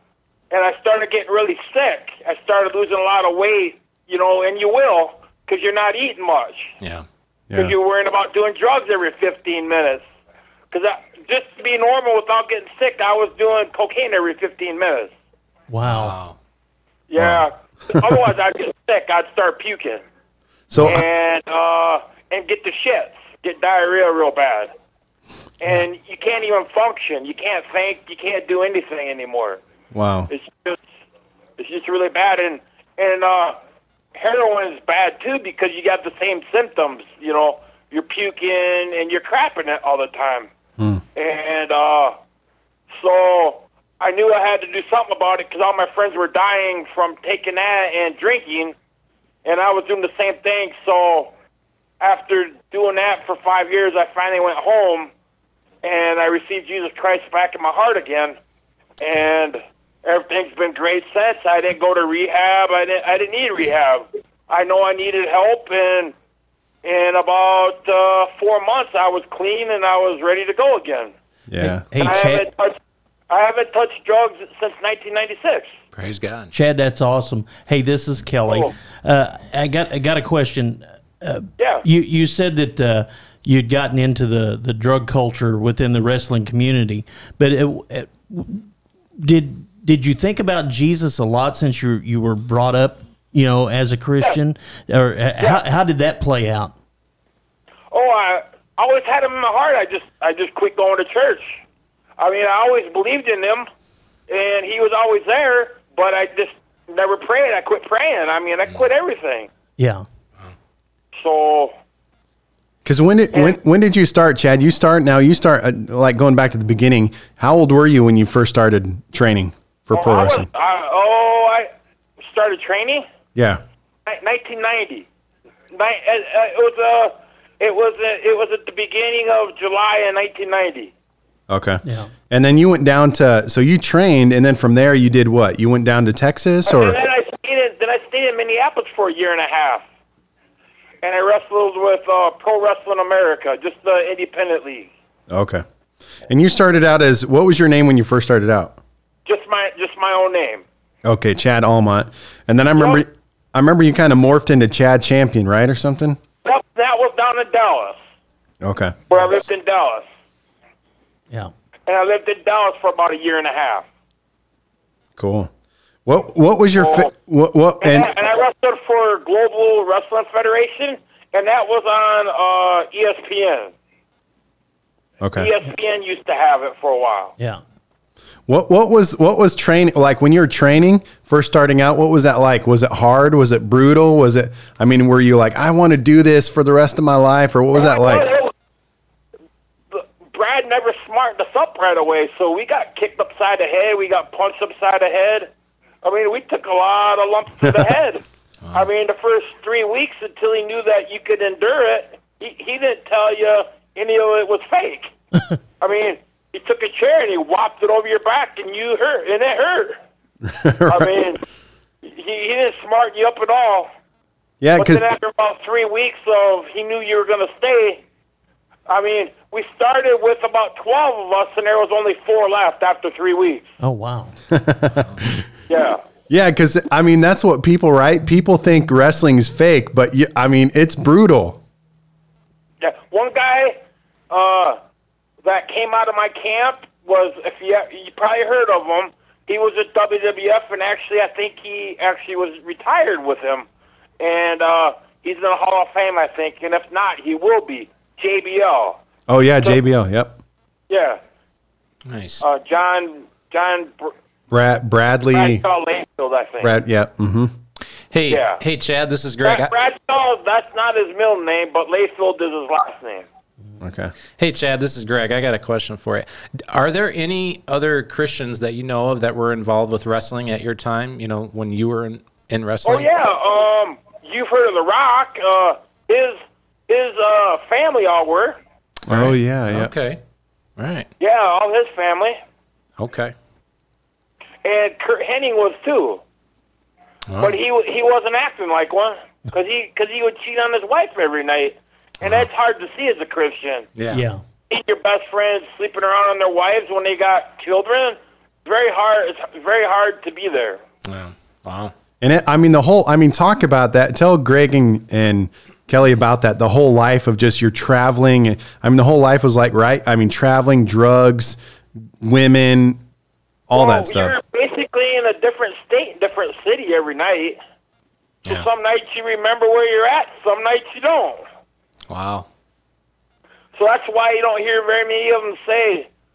and I started getting really sick. I started losing a lot of weight, you know, and you will because you're not eating much Yeah. yeah. because you're worrying about doing drugs every 15 minutes. Because just to be normal without getting sick, I was doing cocaine every 15 minutes. Wow. Wow. Yeah. Otherwise, I'd get sick. I'd start puking so I- and uh, and get the shits, get diarrhea real bad, and you can't even function. You can't think. You can't do anything anymore. wow. It's just it's just really bad, and and uh, heroin is bad too because you got the same symptoms. You know, you're puking and you're crapping it all the time, and uh, so. I knew I had to do something about it because all my friends were dying from taking that and drinking, and I was doing the same thing. So after doing that for five years, I finally went home and I received Jesus Christ back in my heart again. And everything's been great since. I didn't go to rehab. I didn't. I didn't need rehab. I know I needed help, and in about uh, four months, I was clean and I was ready to go again. Yeah. Hey, I Chad, haven't touched. I haven't touched drugs since 1996. Praise God. Chad, that's awesome. Hey, this is Kelly. Cool. Uh, I got I got a question. Yeah. You you said that uh, you'd gotten into the, the drug culture within the wrestling community, but it, it, did did you think about Jesus a lot since you you were brought up, you know, as a Christian, or uh, how, how did that play out? Oh, I I always had him in my heart. I just I just quit going to church. I mean, I always believed in him, and he was always there. But I just never prayed. I quit praying. I mean, I quit everything. Yeah, So Because when did when when did you start, Chad? You start now. You start uh, like going back to the beginning. How old were you when you first started training for pro I was. wrestling? I, oh, I started training Yeah, ni- 1990. Ni- uh, uh, It was a. It was a, It was at the beginning of July in 1990. okay. Yeah. And then you went down to so you trained, and then from there you did what? You went down to Texas, or And then I stayed in then I stayed in Minneapolis for a year and a half, and I wrestled with uh, Pro Wrestling America, just the independent league. okay. And you started out as what was your name when you first started out? Just my just my own name. Okay, Chad Almont. And then I remember Yep. I remember you kind of morphed into Chad Champion, right, or something? That, that was down in Dallas, Okay. where I lived in Dallas, yeah. and I lived in Dallas for about a year and a half. Cool. What What was your Oh. fa- what what And, and I- and I wrestled for Global Wrestling Federation, and that was on uh, ESPN. E okay? ESPN used to have it for a while. Yeah. What What was what was training like when you were training first starting out? What was that like? Was it hard? Was it brutal? Was it? I mean, were you like I want to do this for the rest of my life, or what was that like? Brad never smartened us up right away, so we got kicked upside the head. We got punched upside the head. I mean, we took a lot of lumps to the head. I mean, the first three weeks until he knew that you could endure it, he, he didn't tell you any of it was fake. I mean, he took a chair and he whopped it over your back, and you hurt, and it hurt. I mean, he, he didn't smarten you up at all. Yeah, But because then after about three weeks of he knew you were going to stay, I mean, we started with about 12 of us, and there was only four left after three weeks. Oh wow. Yeah. yeah, because I mean that's what people right. People think wrestling's fake, but you, I mean it's brutal. yeah. One guy uh, that came out of my camp was, if you, you probably heard of him, he was at WWF, and actually, I think he actually was retired with him. And uh, he's in the Hall of Fame, I think, and if not, he will be. JBL. Oh yeah, JBL. Yep. Yeah. Nice. Uh, John, John. Br- Brad Bradley. Bradshaw Layfield, I think. Brad. Yeah. Mm-hmm. hey, yeah. hey, Chad. This is Greg. Brad, I- Bradshaw, that's not his middle name, but Layfield is his last name. Okay. Hey, Chad, this is Greg. I got a question for you. Are there any other Christians that you know of that were involved with wrestling at your time, you know, when you were in, in wrestling? Oh yeah, um, you've heard of The Rock. Uh, his his uh, family all were. Oh yeah. Yeah. Okay. All right. Yeah, all his family, Okay. and Kurt Hennig was too. But he wa- he wasn't acting like one because he cause he would cheat on his wife every night, and that's hard to see as a Christian. Yeah. Yeah. Seeing your best friends sleeping around on their wives when they got children, very hard. It's very hard to be there. Wow. Wow. And it, I mean, the whole, I mean, talk about that. Tell Greg and, and Kelly about that. The whole life of just you're traveling. I mean, the whole life was like, right? I mean, traveling, drugs, women, all that Well, stuff. You're basically in a different state, different city every night. So Yeah. some nights you remember where you're at, some nights you don't. Wow. So that's why you don't hear very many of them say,